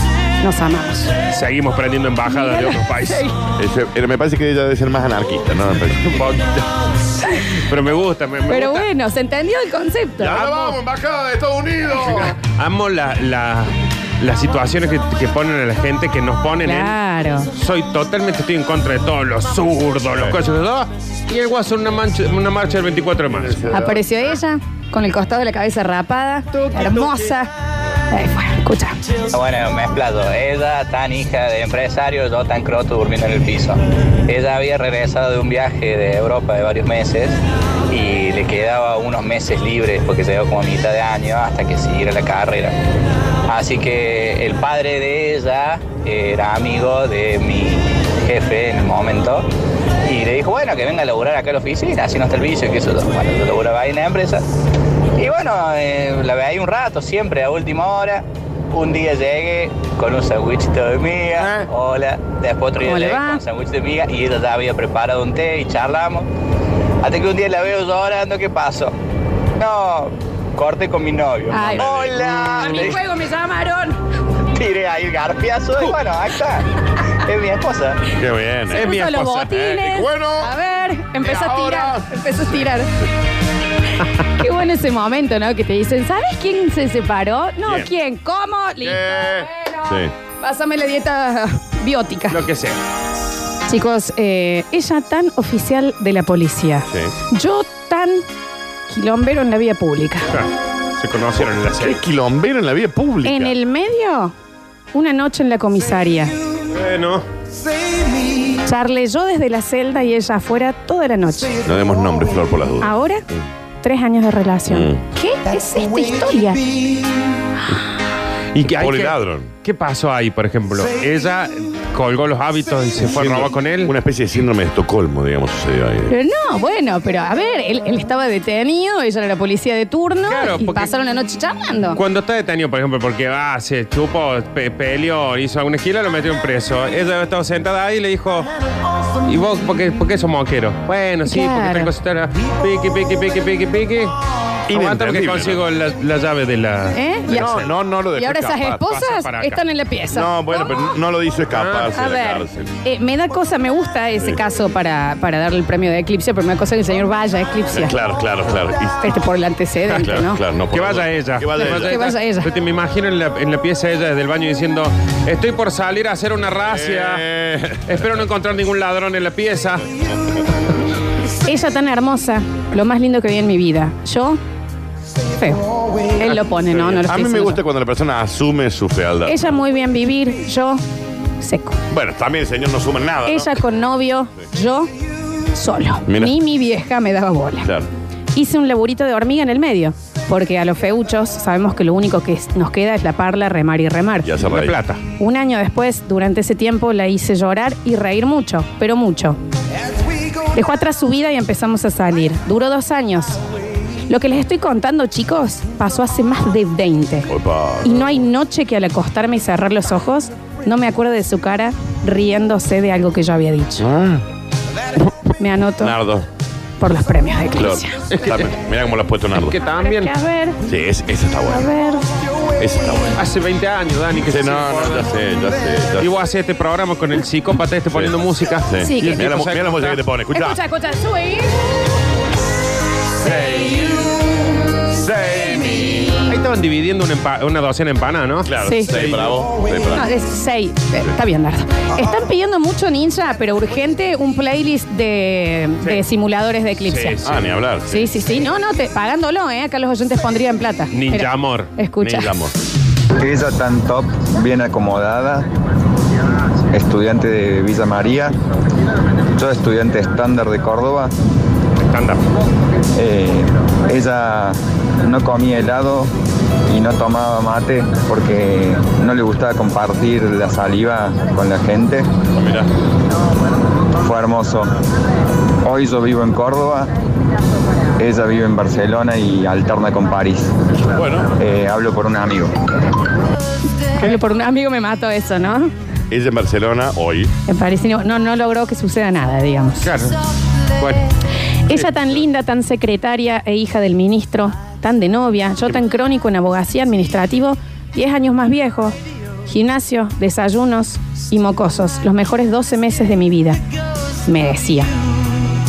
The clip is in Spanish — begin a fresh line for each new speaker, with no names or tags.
Nos amamos.
Seguimos prendiendo embajadas de otros países.
Eso, eh, me parece que ella debe ser más anarquista, ¿no? Me parece.
Un poquito. Pero me gusta, me, me
Pero
gusta.
bueno, se entendió el concepto.
Ya vamos, embajada de Estados Unidos.
Amo la- la- las situaciones que, que ponen a la gente, que nos ponen
Claro.
en. Soy totalmente estoy en contra de todos los zurdos, los coches de dos. Y el guaso en una, mancha- una marcha del 24 de marzo.
Apareció ella, con el costado de la cabeza rapada, hermosa, Ahí fue, escucha.
Ah, Bueno, me explato. Ella, tan hija de empresario, yo tan croto durmiendo en el piso. Ella había regresado de un viaje de Europa de varios meses y le quedaba unos meses libres porque llegó como a mitad de año hasta que siguiera la carrera. Así que el padre de ella era amigo de mi jefe en el momento y le dijo, bueno, que venga a laburar acá a la oficina, así no está el vicio, que eso, bueno, yo laburaba ahí en la empresa. Y bueno, eh, la veía un rato, siempre a última hora. Un día llegué con un sándwichito de miga, hola. Después otro día
Ah. ¿Cómo le
llegué
va?
con un sándwich de miga y ella ya había preparado un té y charlamos. Hasta que un día la veo llorando, ¿qué pasó? No, corte con mi novio.
Ay.
hola.
A
Le
mi Uh.
dije,
juego me llamaron.
Tiré ahí el garfiazo y bueno, ahí está. Es mi esposa.
Qué bien.
Se
eh.
Es mi
puso los
esposa, eh,
botines.
eh. Bueno.
A ver, empezó a
Ahora.
tirar. Empezó a tirar. Qué bueno ese momento, ¿no? Que te dicen, ¿sabes quién se separó? No,
Bien.
¿quién? ¿Cómo? Listo.
Eh,
Bueno, Pásame la dieta biótica.
Lo que sea.
Chicos, eh, ella tan oficial de la policía.
Sí.
Yo tan quilombero en la vía pública.
Ah, Se conocieron en la
Qué
serie.
quilombero en la vía pública.
En el medio, una noche en la comisaría.
Bueno.
Charlé yo desde la celda y ella afuera toda la noche.
No demos nombre, Flor, por las dudas.
Ahora, tres años de relación.
Mm.
¿Qué es esta historia?
¿Y qué, hay
Pobre
que-
ladrón.
¿Qué pasó ahí, por ejemplo? Ella colgó los hábitos y se fue a robar con él.
Una especie de síndrome de Estocolmo, digamos, sucedió ahí.
Pero no, bueno, pero a ver, él, él estaba detenido, ella era la policía de turno
Claro,
y
porque-
pasaron la noche charlando.
Cuando está detenido, por ejemplo, porque va, se chupó, pe- peleó, hizo alguna gira, lo metió en preso. Ella había estado sentada ahí y le dijo, ¿y vos por qué, por qué sos moquero? Bueno, sí,
Claro.
porque tal cosa está... Pique, pique, pique, pique, pique. Aguanta porque
Inentendible,
consigo la, la llave de la...
¿Eh? Y-
No, no, no lo
y
dejó
ahora esas
escapar,
pasa
esposas
para acá.
están en la pieza.
No, bueno, pero no lo hizo escaparse
A
de la
ver,
cárcel.
eh, me da cosa, me gusta ese
Sí.
caso para, para darle el premio de Eclipse, pero me da cosa que el señor vaya a Eclipse.
Claro, claro, claro. Y-
Este por el antecedente,
claro,
¿no?
claro, no, por
Que
favor.
vaya ella.
Que vaya ella.
Que vaya ella.
Yo te me imagino en la, en la pieza ella desde el baño diciendo, estoy por salir a hacer una racia.
Eh,
Espero no encontrar ningún ladrón en la pieza.
Ella tan hermosa, lo más lindo que vi en mi vida. Yo, feo. Él lo pone, ¿no? No lo
a
estoy
mí me
diciendo
gusta cuando la persona asume su
yo.
fealdad.
Ella muy bien vivir, yo, seco.
Bueno, también el señor no suma nada. Ah, ¿no?
Ella con novio, yo, solo.
Mira.
Ni mi vieja me daba bola.
Claro.
Hice un laburito de hormiga en el medio, porque a los feuchos sabemos que lo único que es- nos queda es la parla, remar y remar.
Y hace
La
reír.
plata.
Un año después, durante ese tiempo, la hice llorar y reír mucho, pero mucho. Dejó atrás su vida y empezamos a salir. Duró dos años. Lo que les estoy contando, chicos, pasó hace más de 20.
Opa.
Y no hay noche que al acostarme y cerrar los ojos, no me acuerdo de su cara riéndose de algo que yo había dicho.
Ah,
Me anoto
Nardo.
por los premios de
Flor.
Eclipse.
Dame, Mira cómo lo has puesto, Nardo.
Que
Pero
también
que a ver,
Sí, es- esa está
a
buena.
ver.
Esa está buena.
hace 20 años, Dani, que
Sí,
se
no, no, ya sé, ya sé. ya
Y
sé.
vos haces este programa con el psicópata este poniendo
Sí.
música.
Sí.
Sí, que-
Mira la, mu- mira la música que te pone. Escucha.
Escucha, escucha, sube.
Ahí estaban dividiendo una, empa- una docena de empanadas, ¿no?
Claro.
Sí.
Seis para vos. seis para
No,
mí.
es seis. Eh, Está bien, Nardo. Están pidiendo mucho ninja, pero urgente un playlist de, de simuladores de eclipse.
Sí,
Ah, ni hablar.
Sí, sí, sí. No, no, te, pagándolo, ¿eh? Acá los oyentes pondrían plata.
Ninja
Mira,
amor.
Escucha.
Ninja amor.
Ella tan top, bien acomodada, estudiante de Villa María, yo estudiante estándar de Córdoba,
Estándar.
Eh, ella no comía helado y no tomaba mate porque no le gustaba compartir la saliva con la gente.
Mira.
Fue hermoso. Hoy yo vivo en Córdoba, ella vive en Barcelona y alterna con París.
Bueno,
Eh, hablo por un amigo.
Hablo Por un amigo me mato eso, ¿no?
ella en Barcelona hoy.
Me parece, no, no, no logró que suceda nada, digamos.
Claro. Bueno,
Ella tan
Este.
linda, tan secretaria e hija del ministro, tan de novia, yo tan crónico en abogacía administrativo, 10 años más viejo, gimnasio, desayunos y mocosos, los mejores 12 meses de mi vida, me decía.